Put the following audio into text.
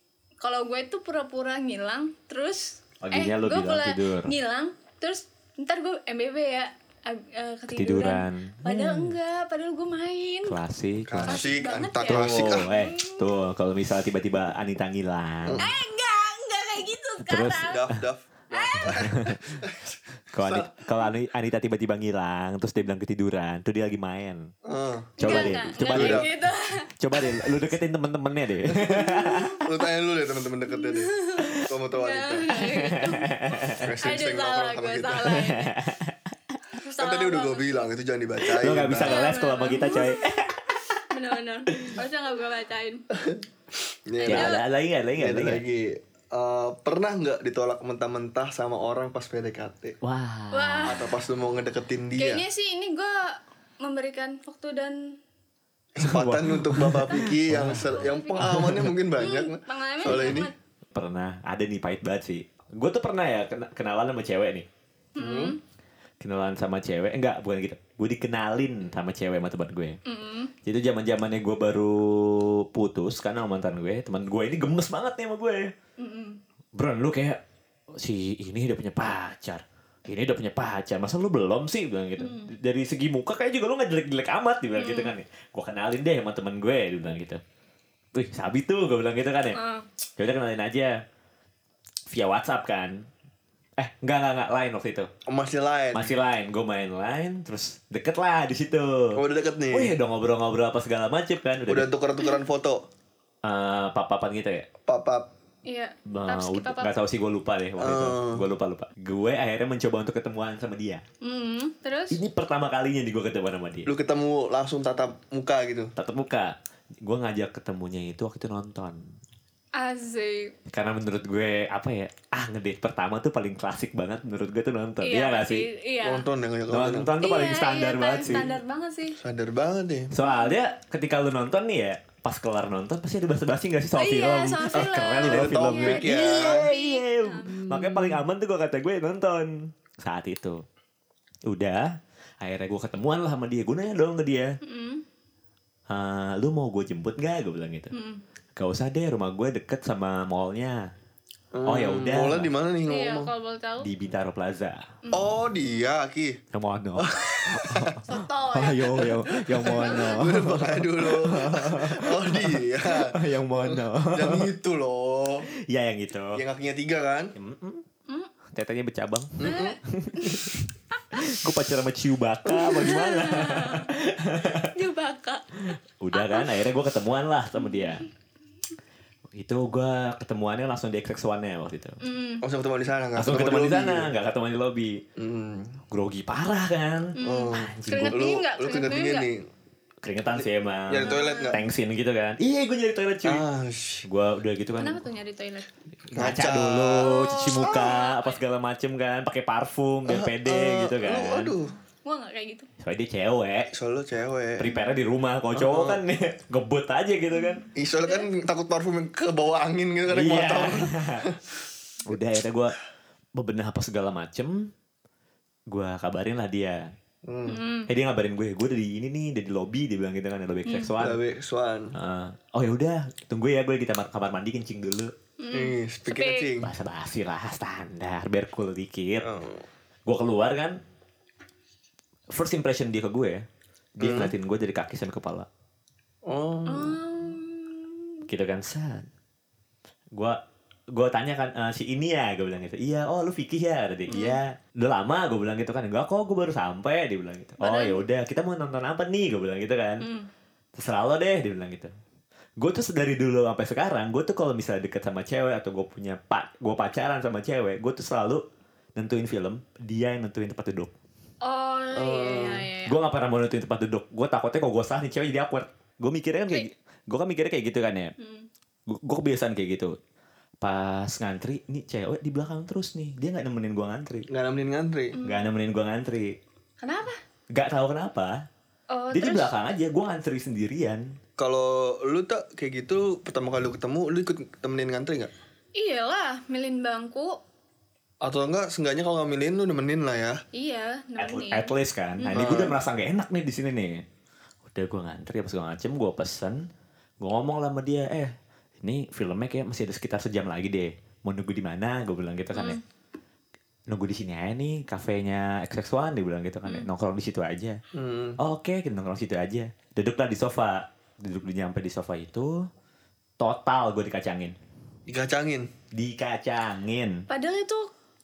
kalau gue itu pura-pura ngilang terus Oh, jadinya lu gue bilang tidur. ngilang terus ntar gue MBB ya ab- eh, Ketiduran. Hmm. ketiduran. padahal enggak padahal gue main Klasik. Klasik, klasik. banget Anita ya. klasik Tuh, ah. eh, tuh kalau misalnya tiba-tiba Anita ngilang, eh enggak enggak kayak gitu Terus? sekarang Ah, Daf, daf. kalau Ani- kalau Ani- Anita tiba-tiba ngilang, terus dia bilang ketiduran, tuh dia lagi main. Eh, Coba enggak, deh, enggak, coba enggak deh, kayak gitu coba deh, lu deketin temen-temennya deh. Lu tanya dulu deh teman-teman deketnya deh. Kalau mau tahu Anita. Racing gitu. aduh sing salah ngobrol sama gue kita. salah Kan tadi udah gue bilang itu jangan dibacain. lu gak bisa Nah, nge-live kalau sama kita coy. bener-bener harusnya nggak gue bacain ini ya, ada- ada ada lagi nggak? ada lagi ini nggak? ada ada lagi nggak? lagi. Eh, pernah nggak ditolak mentah-mentah sama orang pas PDKT? Wah. wah Atau pas lu mau ngedeketin iya. dia? kayaknya sih ini gue memberikan waktu dan Kesempatan untuk Bapak Vicky yang ser- yang pengalamannya mungkin banyak. Hmm, pengalaman Soalnya banyak ini banget. pernah ada nih pahit banget sih gue tuh pernah ya kena- kenalan sama cewek nih kenalan sama cewek enggak bukan gitu gue dikenalin sama cewek sama teman gue jadi itu zaman zamannya gue baru putus karena sama mantan gue teman gue ini gemes banget nih sama gue Bron lu kayak si ini udah punya pacar ini udah punya pacar masa lu belum sih bilang gitu dari segi muka kayak juga lu nggak jelek-jelek amat dibilang gitu kan ya gue kenalin deh sama teman gue dibilang gitu Wih, sabi tuh gue bilang gitu kan ya. Hmm. Ya udah kenalin aja via WhatsApp kan. Eh, enggak enggak enggak lain waktu itu. masih lain. Masih lain, gue main lain terus deket lah di situ. Oh, udah deket nih. Oh iya udah ngobrol-ngobrol apa segala macem kan udah, Udah deket, tukeran-tukeran foto. eh, pap-papan gitu ya. Papap. iya Nah, tapi skip udah- apa nggak tahu sih gue lupa deh waktu itu. Oh. Gue lupa lupa. Gue akhirnya mencoba untuk ketemuan sama dia. Hmm, terus Ini pertama kalinya di gue ketemuan sama dia. Iya. Lu ketemu langsung tatap muka gitu. Tatap muka. Gue ngajak ketemunya itu waktu itu nonton. asik Karena menurut gue apa ya? Ah, ngedate pertama tuh paling klasik banget menurut gue tuh nonton. Iya, nggak pasti. sih? Iya. Nonton yang Nonton tuh paling Iya, standar iya, banget paling sih. Standar banget sih. Sadar banget deh. Soalnya ketika lu nonton nih ya, pas kelar nonton pasti ada basa-basi gak sih soal Iya, film? soal Ah, film. Keren loh Ada filmnya. topik ya. Iya, iya. Makanya paling aman tuh gua kata gue nonton saat itu. Udah, akhirnya gue ketemuan lah sama dia. Gue nanya dong ke dia, Mm, "Ah, lu mau gue jemput gak? Gue bilang gitu. mm. Gak usah deh, rumah gue deket sama mallnya. Oh ya udah. Mulai Ah, di mana nih Iya, Hmm. ngomong? kalau boleh tahu. Di Bintaro Plaza. Oh dia Aki. Yang mono. Soto Oh, ya. iya. yo, yo, yang mono. Gue nebak aja dulu. Oh dia. yang mono. Yang itu loh. Ya yang itu. Yang kakinya tiga kan? Mm-mm. Mm. Tetenya bercabang. Eh. Gue pacaran sama Chewbacca apa gimana? Dia bakal. Udah kan, akhirnya gue ketemuan lah sama dia. Itu gue ketemuannya langsung di XX1-nya waktu itu. Mm. Langsung ketemu di sana nggak? Langsung ketemuan di lobby. sana, nggak ketemu di lobby. Hmm. Grogi parah kan. Mm. Oh. Anjing Keringet gue Lu, Dingin nggak? lu Keringet keringet dingin dingin nih. keringetan sih emang. Nyari toilet nggak? Thanksin gitu kan. Iya, gue nyari toilet cuy. Ah, sh- Gue udah gitu kan Kenapa tuh nyari toilet? ngaca Ngaca. dulu, cuci muka, apa segala macem kan, pakai parfum biar pede Eh, gitu kan. Lu, aduh. Gua enggak kayak gitu. Soalnya dia cewek. Soalnya cewek. prepare di rumah kalau Uh, cowok kan gebut aja gitu kan Ih, soalnya kan takut parfum yang ke bawah angin gitu kan Iya. naik motor. udah akhirnya gue bebenah apa segala macem gue kabarin lah dia Hmm. Eh dia ngabarin gue, gue dari ini nih, dari lobby dia bilang gitu kan, dari lobby seksual. Tapi Swan. oh ya udah, tunggu ya gue lagi kamar kamar mandi kencing dulu. Ih, speaking Speak. cing. Bahasa basi lah standar, biar cool dikit. Oh. Gue keluar kan, first impression dia ke gue, dia ngeliatin gue dari kaki sampai kepala. Oh. Mm. gitu kan san gua gua tanya kan "Eh, si ini ya gue bilang gitu iya oh lu Vicky ya tadi iya udah lama gue bilang gitu kan enggak kok gue baru sampai dia bilang gitu oh Padahal- ya udah kita mau nonton apa nih gue bilang gitu kan terserah lo deh dia bilang gitu gue tuh dari dulu sampai sekarang gue tuh kalau misalnya deket sama cewek atau gue punya pak gue pacaran sama cewek gue tuh selalu nentuin film dia yang nentuin tempat duduk Oh, iya, Eh, iya, iya. gue gak pernah mau nentuin tempat duduk gue takutnya kalau gue salah nih cewek jadi awkward gue mikirnya kan kayak gue kan mikirnya kayak gitu kan ya Hmm. gue kebiasaan kayak gitu pas ngantri nih cewek di belakang terus nih dia nggak nemenin gue ngantri Nggak nemenin ngantri. Hmm. nggak nemenin gue ngantri Kenapa? nggak tahu kenapa Oh, dia di terus belakang aja gue ngantri sendirian Kalau lu tak kayak gitu pertama kali lu ketemu lu ikut temenin ngantri nggak? iyalah, milin bangku. Atau enggak seenggaknya kalau nggak milihin lu nemenin lah ya. Iya, at, nemenin. at least kan nah ini gue udah merasa nggak enak nih di sini nih udah gue ngantri pas gue ngacem gue pesen gue ngomong lah sama dia eh ini filmnya kayak masih ada sekitar sejam lagi deh mau nunggu di mana gue bilang gitu kan ya nunggu di sini aja nih kafenya XX1 dia bilang gitu kan ya nongkrong di situ aja Hmm. Oh, oke kita nongkrong situ aja duduklah di sofa duduk di nyampe di sofa itu total gue dikacangin Digacangin dikacangin Padahal itu